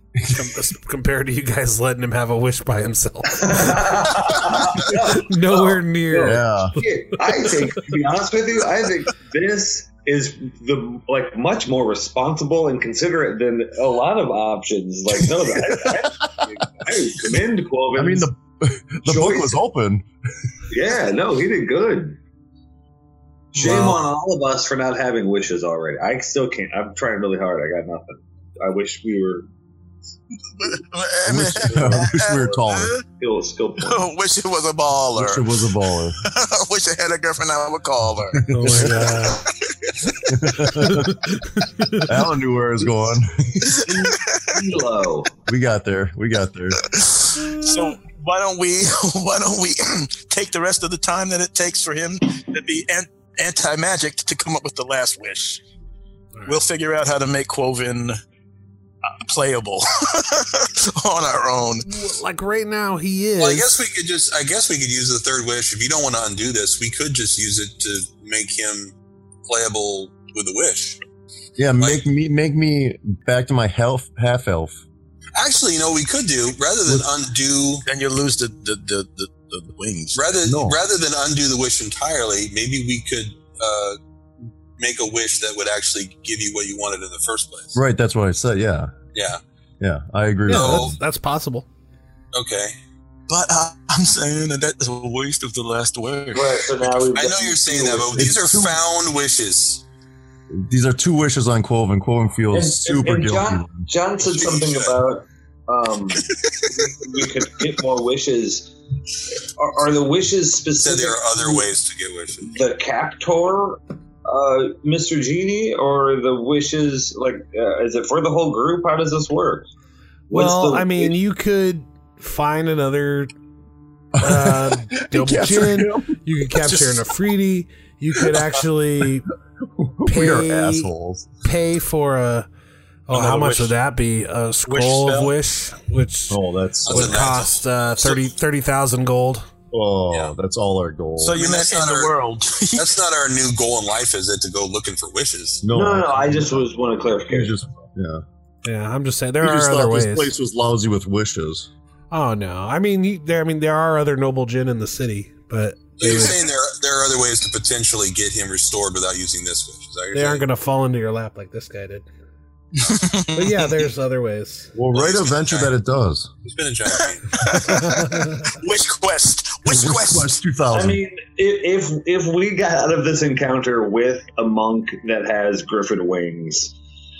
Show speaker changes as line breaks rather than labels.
com- compared to you guys letting him have a wish by himself. Nowhere near.
Yeah.
Shit, I think, to be honest with you, I think this is the like much more responsible and considerate than a lot of options. Like, no, I, I, I commend Cloven.
I mean, the, the book was open.
yeah, no, he did good. Shame
Wow.
on all of us for not having wishes already. I still can't. I'm trying really hard. I got nothing. I wish we were
I wish, I wish we were taller.
still skill points.
wish it was a
I wish it
baller.
was a baller.
wish I had a girlfriend I would call her.
Oh my god.
Alan knew where I was going.
Kilo.
We got there. We got there.
So why don't we why don't we take the rest of the time that it takes for him to be an, anti magic to come up with the last wish? We'll figure out how to make Quoven uh, playable on our own.
Like right now, he is.
Well, I guess we could just. I guess we could use the third wish. If you don't want to undo this, we could just use it to make him playable with a wish.
Yeah, make me make me back to my health half elf.
Actually, you know, what we could do rather than undo
Then you lose the the the, the, the wings.
rather
No.
rather than undo the wish entirely. Maybe we could uh, make a wish that would actually give you what you wanted in the first place.
Right, that's what I said. Yeah,
Yeah.
yeah, I agree.
yeah,
No.
that's, that's possible.
Okay.
But uh, I'm I'm saying that that is a waste of the last word.
Right, so now we've
I know you're saying that, but these are
It's too-
found wishes.
These are two wishes on Quoven. Quoven feels
and,
super
and
guilty.
John, John said something about um, we could get more wishes. Are, are the wishes
Said
specific
there are other ways to get wishes.
the captor, uh, Mr. Genie, or the wishes? Like, uh, is it for the whole group? How does this work? What's
Well,
the-
I mean, you could find another uh, double
Capture
chin.
him.
You could capture an Afridi. You could actually
We are
Pay-
assholes.
pay for a. Oh,
Another
how much
wish-
would that be? A scroll of
spell?
wish, which
Oh, that's
That's
would
a-
cost uh, 30 30,000 gold.
oh,
Yeah.
that's all our goal.
So you meant
That's
in
not
the
our-
world.
That's not our new goal in life, is it? To go looking for wishes.
no,
no, no, no. I just was want to clarify.
You just yeah.
Yeah, I'm just saying there
You
are
just
other
thought this
ways.
place was lousy with wishes.
Oh no, I mean he, there. I mean there are other noble jinn in the city, but
You're saying there there are other ways to potentially get him restored without using this wish. Is that what you're
they aren't
saying?
going to fall into your lap like this guy did. but yeah, there's other ways.
Well, right a venture that it does.
He's been in China.
Wish quest. Wish
Wish
quest.
Quest
I
2000.
mean, if, if if we got out of this encounter with a monk that has griffin wings,